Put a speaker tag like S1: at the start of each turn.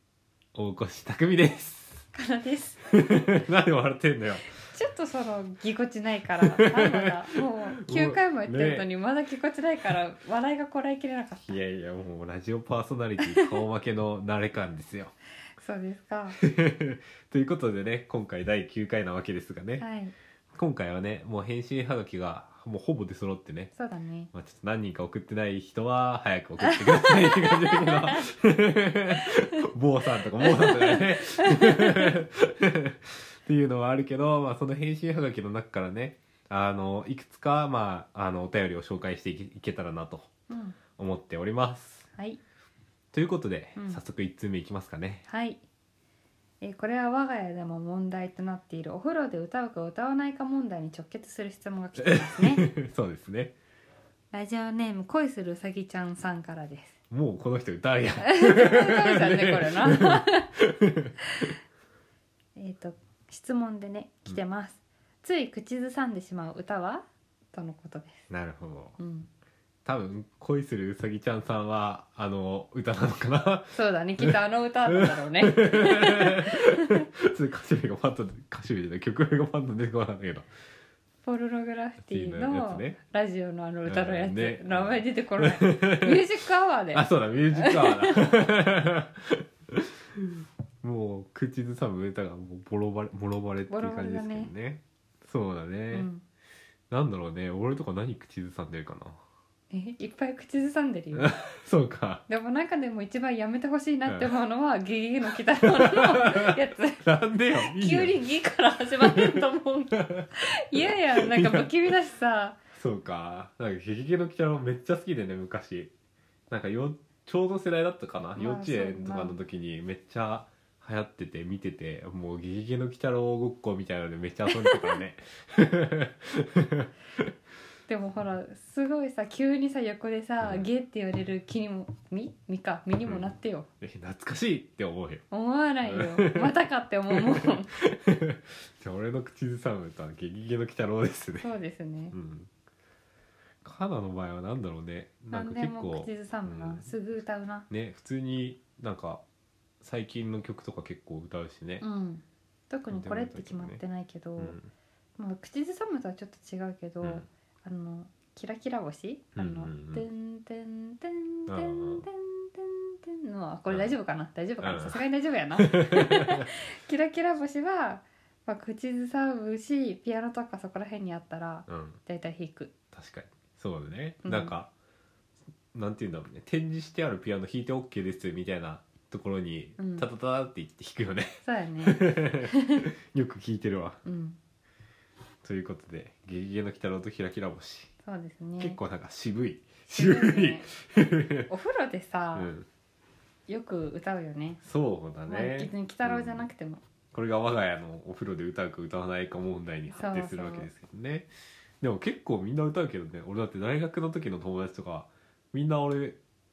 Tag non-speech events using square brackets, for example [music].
S1: 大越匠です。
S2: からです
S1: [laughs] なんで笑ってんだよ。
S2: ちょっとそのぎこちない [laughs] からなんだかもう9回もやってるのにまだぎこちないから笑いがこらえきれなかっ
S1: いやいや、もうラジオパーソナリティ顔負けの慣れ感ですよ。 [laughs]
S2: たそうですか
S1: ということでね、今回第9回なわけですがね、
S2: はい
S1: 今回はね、もう返信はがきがもうほぼ出揃ってね、
S2: そうだね
S1: まあ、ちょっと何人か送ってない人は早く送ってくださいって感じだけど坊さんとか坊さんとかねっていうのはあるけど、まあ、その返信はがきの中からねあのいくつか、まあ、あのお便りを紹介していけいけたらなと
S2: うん
S1: 思っております
S2: はい
S1: ということで、
S2: うん
S1: 早速1通目いきますかね [laughs]
S2: はいえーこれは我が家でも問題となっているお風呂で歌うか歌わないか問題に直結する質問が来ています [laughs] ね
S1: そうですね
S2: ラジオネーム恋するうさぎちゃんさんからです
S1: もうこの人歌う
S2: [laughs]
S1: やん [laughs]
S2: そうだねこれなえっと質問でね来てます、つい口ずさんでしまう歌はとのことです、
S1: なるほど
S2: うん、
S1: 多分恋するうさぎちゃんさんはあの歌なのかな
S2: そうだねきっとあの歌なんだろ
S1: [laughs]
S2: うね
S1: それ歌手名がパッと歌手名じゃない曲名がパッと出てこないんだけど
S2: ポルノグラフィティ
S1: やつ
S2: の
S1: ね
S2: ラジオのあの歌のやつ、
S1: うんね
S2: 名前出てこない
S1: [laughs]
S2: ミュージックアワーで
S1: あそうだミュージックアワーだもう口ずさむ歌がもうボロバレボロバレっていう感じですけどね
S2: ボ
S1: そうだね、
S2: うん、
S1: なんだろうね俺とか何口ずさんでるかな
S2: えいっぱい口ずさんで
S1: [laughs]
S2: るよ
S1: そうか
S2: でも中でも一番やめてほしいなって思うのは「ゲゲゲの鬼太郎」のやつ
S1: なんでよいい
S2: 急
S1: よ
S2: に「ギ」から始まると思
S1: [laughs]
S2: う嫌やんなんか不気味だしさ
S1: そうかなんか「ゲゲゲの鬼太郎」めっちゃ好きでね昔なんかよちょうど世代だったかな、
S2: あ
S1: 幼稚園とかの時にめっちゃ流行ってて見ててもう「ゲゲゲの鬼太郎」ごっこみたいなのでめっちゃ遊んでたから
S2: [laughs]
S1: ね
S2: でもほらすごいさ急にさ横でさ
S1: う
S2: 「
S1: ん
S2: ゲ」って言われる気にも「み」みか「み」にもなってよ、
S1: え懐かしいって思うよ
S2: 思わな
S1: [laughs]
S2: いよまたかって思うもん
S1: じゃあ俺の口ずさむ歌は「ゲゲゲの鬼太郎」ですね
S2: そうですね
S1: うんカナの場合は何だろうねなん
S2: 何
S1: か
S2: で
S1: 結
S2: も
S1: 構
S2: 口ずさむな、
S1: うん
S2: すぐ歌うな
S1: ね普通になんか最近の曲とか結構歌うしね、
S2: うん特にこれって決まってないけど、
S1: うん
S2: まあ、口ずさむとはちょっと違うけど、
S1: うん
S2: あのキラキラ星、あの
S1: うんうんうん
S2: てんてんてんてんて
S1: あー
S2: んてんてんのはこれ
S1: うん
S2: 大丈夫かな、大丈夫か
S1: う
S2: なんさすがに大丈
S1: [laughs]
S2: 夫やなキラキラ星は、まあ、口ずさむしピアノとかそこら辺にあったら
S1: うん
S2: 大体弾く
S1: 確かにそうだね、
S2: うん
S1: なんかなんて言うんだろうね展示してあるピアノ弾いて OK ですみたいなところに、
S2: うん
S1: タタタって言って弾く
S2: [laughs]
S1: よね
S2: そうやね
S1: よく聞いてるわ
S2: うん
S1: ということで「ゲゲゲの鬼太郎」と「キラキラ星
S2: そうです」ね
S1: 結構なんか渋い
S2: 渋
S1: 渋
S2: い
S1: い、
S2: [laughs] ねお風呂で
S1: う
S2: さ、
S1: ん、
S2: よく歌うよね
S1: そうだ
S2: まあ別
S1: ね、
S2: に鬼太郎じゃなくても、
S1: これが我が家のお風呂で歌うか歌わないか問題に発展するわけですけどねでも結構みんな歌うけどね俺だって大学の時の友達とかみんな俺